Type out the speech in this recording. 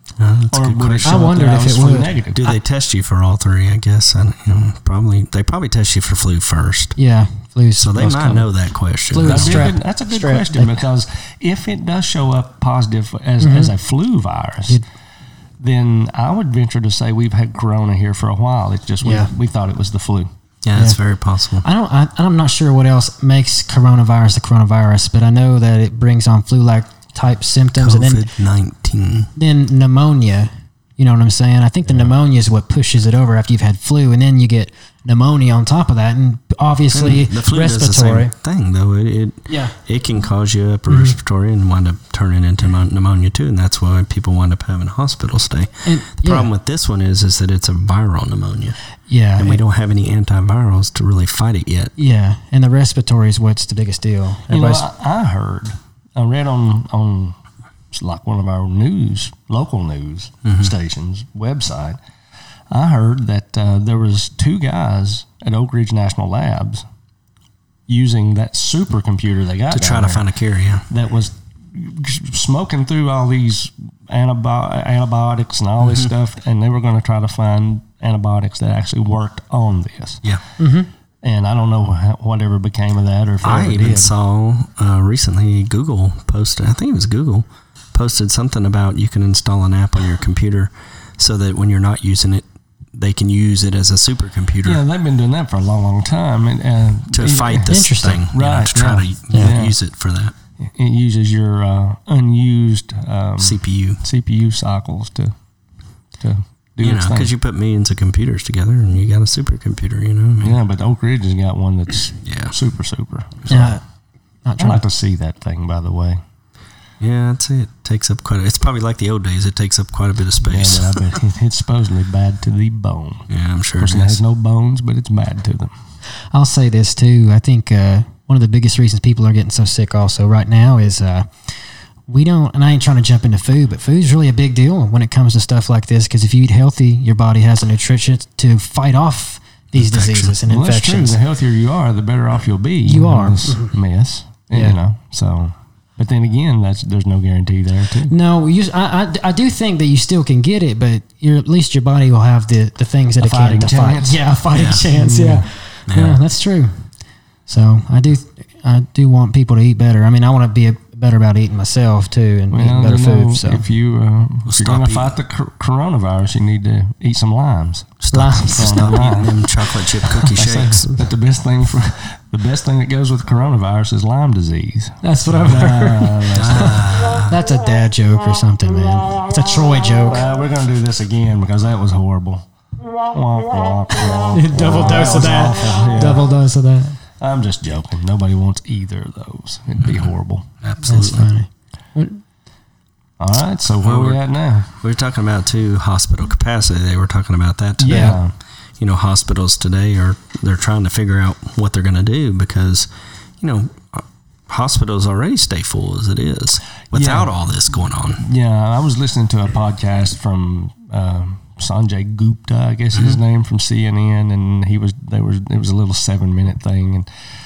Uh, that's a or good would it question. show I up wondered that I if was it flu would. negative? Do they test you for all three? I guess I don't- you know, probably they probably test you for flu first, yeah, flu. so they might know that question. Flu That's, a Strep. good- that's a good Strep. question because if it does show up positive as, as a flu virus, Mm-hmm. It- then I would venture to say we've had corona here for a while. It's just we, Yeah. we thought it was the flu. yeah, that's Yeah. very possible. I don't. I, I'm not sure what else makes coronavirus the coronavirus, but I know that it brings on flu-like type symptoms, and COVID nineteen. then then pneumonia. You know what I'm saying? I think the pneumonia is what pushes it over after you've had flu, and then you get pneumonia on top of that, and obviously Mm, the flu does the respiratory. Mm-hmm. same thing though. It, it Yeah. it can cause you upper respiratory and wind up turning into pneu- pneumonia too, and that's why people wind up having hospital stay. And- the yeah. problem with this one is is that it's a viral pneumonia, Yeah, and we don't have any antivirals to really fight it yet. Yeah, and the respiratory is what's the biggest deal. You know, Everybody's- I, I heard, I read on on it's like one of our news, local news Mm-hmm. stations website. I heard that uh, there was two guys at Oak Ridge National Labs using that supercomputer they got To try down to there find a cure, yeah. that was smoking through all these antibi- antibiotics and all this Mm-hmm. stuff, and they were going to try to find antibiotics that actually worked on this. Yeah. And I don't know how, whatever became of that, or if it I ever even did. saw uh, recently Google posted, I think it was Google, posted something about you can install an app on your computer so that when you're not using it, they can use it as a supercomputer Yeah, they've been doing that for a long, long time, and, and to it, fight this Interesting. thing. you know, Right, to try yeah. to Yeah. use it for that It uses your uh, unused um, CPU. CPU cycles to to do You know, its thing. because you put millions of computers together and you got a supercomputer, you know? I mean, yeah, but Oak Ridge has got one that's Yeah. super, super. yeah, not I'd trying like to. to see that thing, by the way. yeah, that's it. Takes up quite a, It's probably like the old days. It takes up quite a bit of Yeah, space. but I bet it- it's supposedly bad to the bone. Yeah, I'm sure it person has is. no bones, but it's bad to them. I'll say this too. I think uh, one of the biggest reasons people are getting so sick also right now is uh, we don't. And I ain't trying to jump into food, but food's really a big deal when it comes to stuff like this because if you eat healthy, your body has the nutrition to fight off these diseases and Well, that's true. infections. The healthier you are, the better off you'll be. You in are. Mm-hmm. this mess, Yeah. you know. So, but then again, that's there's no guarantee there too. No, you, I, I, I do think that you still can get it, but you're, at least your body will have the, the things that it fighting can to chance. fight. Yeah, a fighting chance. Yeah. Mm-hmm. yeah, that's true. So I do I do want people to eat better. I mean, I want to be a, better about eating myself too and eating Well, better you know, food. So if you uh, if you're stop going to eating. fight the cor- coronavirus, you need to eat some limes. Stop, Limes. stop eating them chocolate chip cookie They say shakes. that the best thing for the best thing that goes with coronavirus is Lyme disease. Uh, that's what I've heard. that's a dad joke or something, man. It's a Troy joke. Uh, we're going to do this again because that was horrible. Womp, womp, womp. Double dose of that. Yeah. Double dose of that. I'm just joking. Nobody wants either of those. It'd be horrible. That's Absolutely. funny. All right, so where we at now? We were talking about too hospital capacity. They were talking about that today. Yeah. You know, hospitals today are they're trying to figure out what they're going to do because, you know, uh, hospitals already stay full as it is without all this going on. Yeah, I was listening to a podcast from um Sanjay Gupta, I guess is his name from CNN, and he was they were it was a little seven minute thing, and